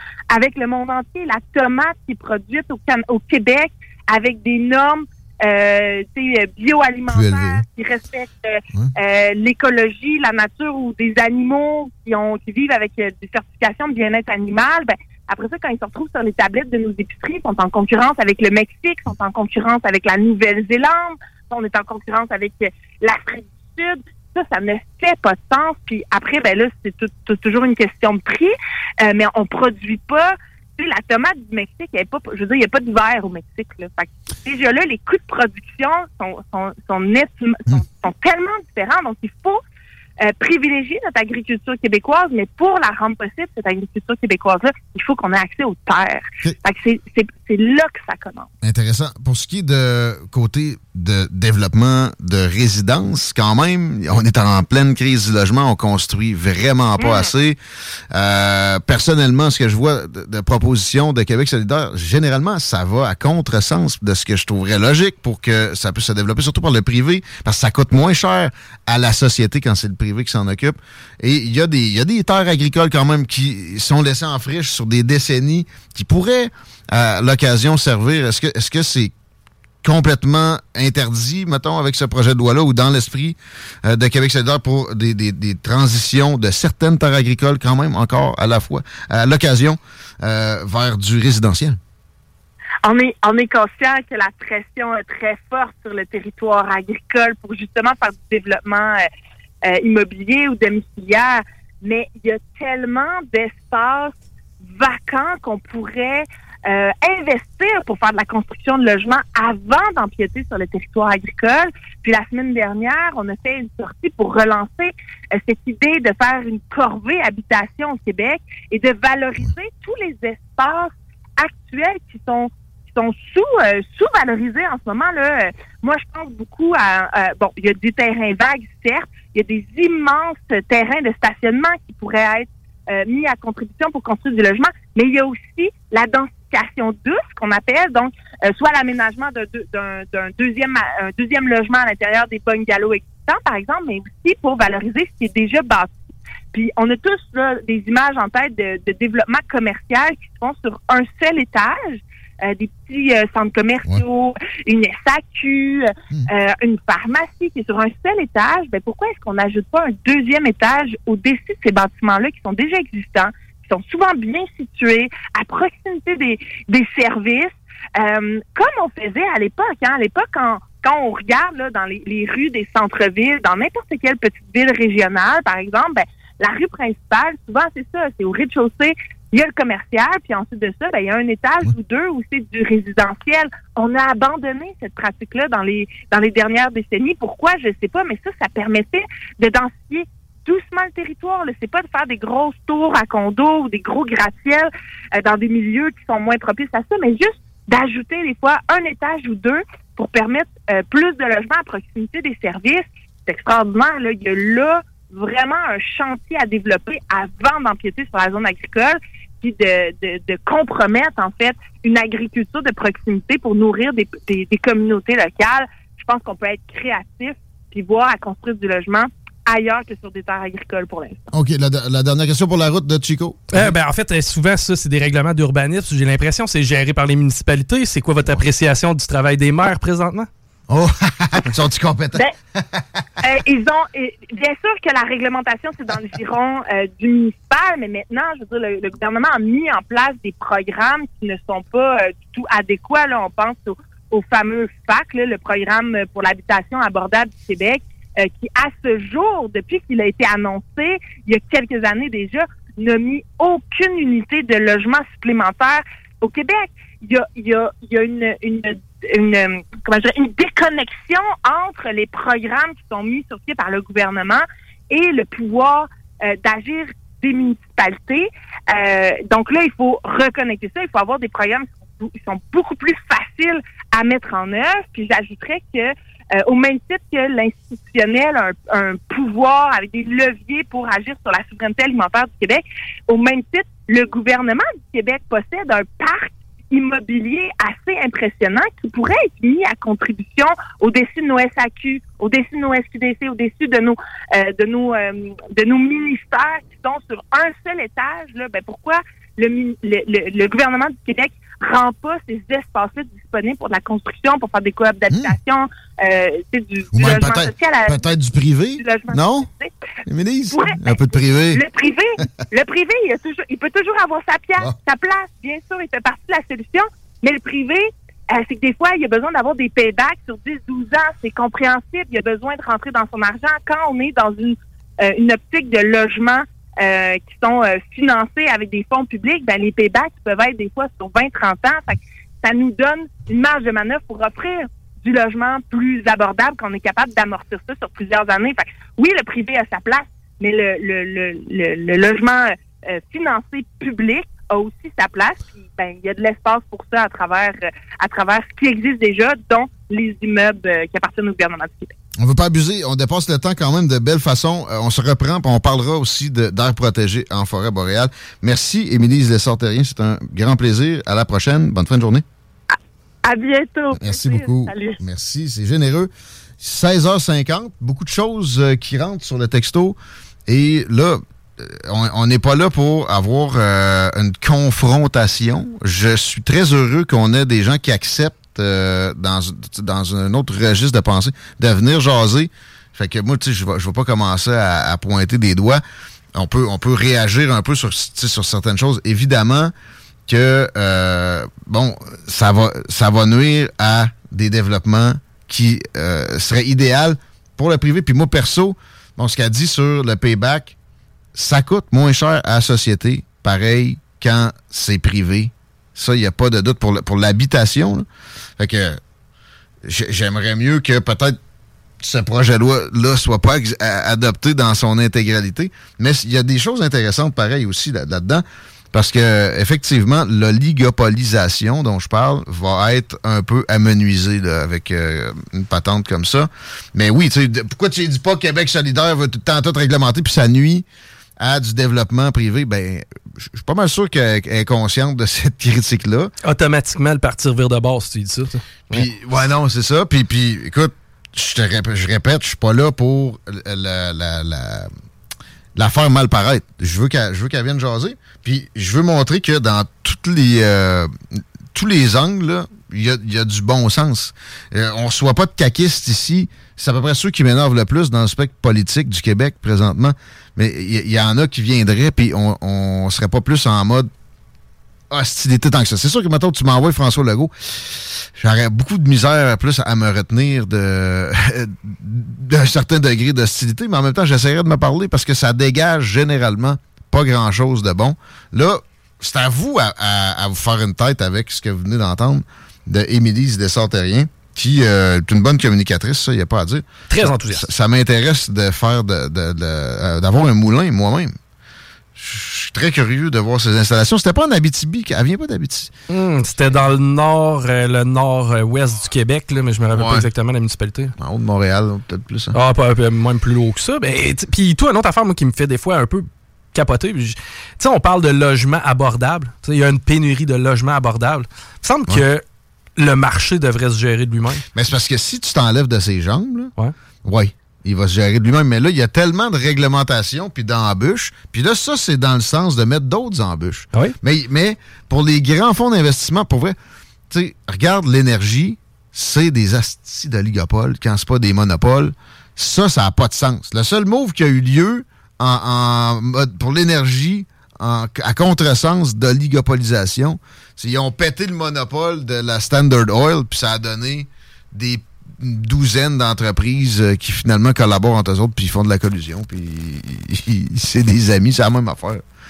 avec le monde entier. La tomate qui est produite au Québec avec des normes euh, bioalimentaires qui respectent euh, euh, l'écologie, la nature ou des animaux qui ont qui vivent avec euh, des certifications de bien-être animal, ben, après ça, quand ils se retrouvent sur les tablettes de nos épiceries, ils sont en concurrence avec le Mexique, sont en concurrence avec la Nouvelle-Zélande, on est en concurrence avec l'Afrique du Sud. Ça, ça ne fait pas de sens. Puis après, ben là, c'est toujours une question de prix, euh, mais on produit pas. La tomate du Mexique, elle est pas, je veux dire, il n'y a pas d'hiver au Mexique. Là. Fait que déjà là, les coûts de production sont, sont, sont, nettement- sont, sont tellement différents. Donc, il faut euh, privilégier notre agriculture québécoise, mais pour la rendre possible, cette agriculture québécoise-là, il faut qu'on ait accès aux terres. Fait que c'est- c'est c'est là que ça commence. Intéressant. Pour ce qui est de côté de développement de résidence, quand même, on est en pleine crise du logement, on construit vraiment pas assez. Euh, personnellement, ce que je vois de, de propositions de Québec solidaire, généralement, ça va à contresens de ce que je trouverais logique pour que ça puisse se développer, surtout par le privé, parce que ça coûte moins cher à la société quand c'est le privé qui s'en occupe. Et il y, a des- il y a des terres agricoles quand même qui sont laissées en friche sur des décennies qui pourraient à l'occasion servir. Est-ce que est-ce que c'est complètement interdit, mettons, avec ce projet de loi-là ou dans l'esprit euh, de Québec solidaire pour des, des- transitions de certaines terres agricoles quand même encore à la fois, à l'occasion, euh, vers du résidentiel? On est, on est conscient que la pression est très forte sur le territoire agricole pour justement faire du développement euh, immobilier ou domiciliaire, mais il y a tellement d'espaces vacants qu'on pourrait euh, investir pour faire de la construction de logements avant d'empiéter sur le territoire agricole. Puis la semaine dernière, on a fait une sortie pour relancer euh, cette idée de faire une corvée habitation au Québec et de valoriser tous les espaces actuels qui sont qui sont sous euh, sous-valorisés en ce moment là. Moi, je pense beaucoup à bon, il y a des terrains vagues certes, il y a des immenses terrains de stationnement qui pourraient être euh, mis à contribution pour construire du logement, mais il y a aussi la densification douce qu'on appelle, donc euh, soit l'aménagement d'un deux- d'un d'un deuxième un deuxième logement à l'intérieur des bungalows existants, par exemple, mais aussi pour valoriser ce qui est déjà bâti. Puis on a tous là, des images en tête de, de développement commercial qui se font sur un seul étage. euh, des petits euh, centres commerciaux, une SAQ, euh, une pharmacie qui est sur un seul étage. Ben pourquoi est-ce qu'on n'ajoute pas un deuxième étage au-dessus de ces bâtiments-là qui sont déjà existants, sont souvent bien situés, à proximité des, des services, euh, comme on faisait à l'époque. Hein? À l'époque, quand, quand on regarde là, dans les, les rues des centres-villes, dans n'importe quelle petite ville régionale, par exemple, ben, la rue principale, souvent c'est ça, c'est au rez-de-chaussée, il y a le commercial, puis ensuite de ça, ben, il y a un étage ou deux où c'est du résidentiel. On a abandonné cette pratique-là dans les dans les dernières décennies. Pourquoi? Je sais pas, mais ça, ça permettait de densifier doucement le territoire. C'est pas de faire des grosses tours à condos ou des gros gratte-ciels euh, dans des milieux qui sont moins propices à ça, mais juste d'ajouter des fois un étage ou deux pour permettre euh, plus de logements à proximité des services. C'est extraordinaire. Là. Il y a là vraiment un chantier à développer avant d'empiéter sur la zone agricole puis de, de, de compromettre en fait une agriculture de proximité pour nourrir des, des, des communautés locales. Je pense qu'on peut être créatif puis voir à construire du logement ailleurs que sur des terres agricoles pour l'instant. OK, la, la dernière question pour la route de Chico. Euh, ben, en fait, euh, souvent, ça, c'est des règlements d'urbanisme. J'ai l'impression que c'est géré par les municipalités. C'est quoi votre appréciation du travail des maires présentement? Oh, sont-ils compétents? Ben, euh, ils ont, bien sûr que la réglementation, c'est dans le giron euh, du municipal, mais maintenant, je veux dire, le, le gouvernement a mis en place des programmes qui ne sont pas euh, du tout adéquats. Là, on pense au, au fameux FAC, là, le programme pour l'habitation abordable du Québec, euh, qui, à ce jour, depuis qu'il a été annoncé, il y a quelques années déjà, n'a mis aucune unité de logement supplémentaire au Québec. Il y a, une, déconnexion entre les programmes qui sont mis sur pied par le gouvernement et le pouvoir euh, d'agir des municipalités. Euh, donc là, il faut reconnecter ça. Il faut avoir des programmes qui sont beaucoup plus faciles à mettre en œuvre. Puis j'ajouterais que euh, au même titre que l'institutionnel a un, un pouvoir avec des leviers pour agir sur la souveraineté alimentaire du Québec, au même titre, le gouvernement du Québec possède un parc immobilier assez impressionnant qui pourrait être mis à contribution au-dessus de nos SAQ, au-dessus de nos SQDC, au-dessus de nos euh, de nos euh, de nos ministères qui sont sur un seul étage. Là, ben pourquoi le, le, le, le gouvernement du Québec rend pas ces espaces-là disponibles pour de la construction, pour faire des coops d'habitation, euh, tu sais, du, Ou du même logement peut-être social. à- peut-être du privé? du logement Non? ministres? Pourrait- Un peu de privé. Le privé, le privé, il, a toujours, il peut toujours avoir sa pièce, Ah. sa place, bien sûr, il fait partie de la solution. Mais le privé, euh, c'est que des fois, il y a besoin d'avoir des paybacks sur 10, 12 ans. C'est compréhensible. Il y a besoin de rentrer dans son argent quand on est dans une, euh, une optique de logement euh, qui sont euh, financés avec des fonds publics. Ben, les paybacks peuvent être des fois sur 20, 30 ans. Fait que ça nous donne une marge de manœuvre pour offrir du logement plus abordable, qu'on est capable d'amortir ça sur plusieurs années. Fait que oui, le privé a sa place, mais le, le, le, le, logement euh, financé public a aussi sa place. Ben, il y a de l'espace pour ça à travers, euh, à travers ce qui existe déjà, dont les immeubles euh, qui appartiennent au gouvernement du Québec. On veut pas abuser, on dépasse le temps quand même de belle façon. Euh, on se reprend, puis on parlera aussi d'air protégé en forêt boréale. Merci, Émilie Lessard-Terrien. C'est un grand plaisir. À la prochaine. Bonne fin de journée. À bientôt. Merci beaucoup. Salut. Merci, c'est généreux. 16h50, beaucoup de choses euh, qui rentrent sur le texto. Et là, on- on n'est pas là pour avoir euh, une confrontation. Je suis très heureux qu'on ait des gens qui acceptent euh, dans, dans un autre registre de pensée de venir jaser. Fait que moi, tu sais, je ne vais, pas commencer à, pointer des doigts. On peut, on peut réagir un peu sur, sur certaines choses. Évidemment que, euh, bon, ça va, ça va nuire à des développements qui euh, seraient idéaux pour le privé. Puis moi, perso, bon, ce qu'elle dit sur le payback, ça coûte moins cher à la société. Pareil, quand c'est privé, Ça, il n'y a pas de doute pour, l'habitation. Fait que j'ai- j'aimerais mieux que peut-être ce projet de loi-là soit pas adopté dans son intégralité. Mais il y a des choses intéressantes pareil aussi là- là-dedans. Parce que effectivement, l'oligopolisation dont je parle va être un peu amenuisée avec euh, une patente comme ça. Mais oui, tu sais, pourquoi tu ne dis pas Québec solidaire va tout le temps tout réglementer puis ça nuit à du développement privé? Ben, je suis pas mal sûr qu'elle est consciente de cette critique-là. Automatiquement, le parti revire de base, si tu dis ça. toi. Puis, ouais, non, c'est ça. Puis, puis écoute, je te répète, je répète, je suis pas là pour la, la, la, la faire mal paraître. Je veux qu'elle je veux qu'elle vienne jaser. Puis, je veux montrer que dans toutes les, euh, tous les angles, il y a, il y a du bon sens. Euh, on ne reçoit pas de caquistes ici. C'est à peu près ceux qui m'énervent le plus dans le spectre politique du Québec présentement. Mais il y, en a qui viendraient, puis on, on serait pas plus en mode hostilité tant que ça. C'est sûr que maintenant tu m'envoies François Legault, j'aurais beaucoup de misère plus à me retenir de d'un certain degré d'hostilité, mais en même temps, j'essaierai de me parler parce que ça dégage généralement pas grand-chose de bon. Là, c'est à vous à, vous faire une tête avec ce que vous venez d'entendre de Émilie Dessartérien, qui euh, est une bonne communicatrice, ça, il n'y a pas à dire. Très enthousiaste. Ça, ça m'intéresse de faire de, de- de- euh, d'avoir un moulin moi-même. Je suis très curieux de voir ces installations. C'était pas en Abitibi, elle vient pas d'Abitibi. Hmm, C'était dans le nord, euh, le nord-ouest du Québec, là, mais je me rappelle Ouais. pas exactement la municipalité. En haut de Montréal, peut-être plus. hein. Ah, pas, même plus haut que ça. Puis toi, une autre affaire moi, qui me fait des fois un peu capoter. Tu sais, on parle de logement abordable. Il y a une pénurie de logements abordables. Il me semble que le marché devrait se gérer de lui-même. Mais c'est parce que si tu t'enlèves de ses jambes, là, Ouais. ouais, il va se gérer de lui-même. Mais là, il y a tellement de réglementations puis d'embûches. Puis là, ça, c'est dans le sens de mettre d'autres embûches. Mais, mais pour les grands fonds d'investissement, pour vrai, tu sais, regarde l'énergie, c'est des astis d'oligopoles quand c'est pas des monopoles. Ça, ça n'a pas de sens. Le seul move qui a eu lieu en, pour l'énergie à contresens d'oligopolisation, qu'ils ont pété le monopole de la Standard Oil, puis ça a donné des douzaines d'entreprises euh, qui finalement collaborent entre eux autres, puis ils font de la collusion, puis ils- c'est des amis, c'est la même affaire.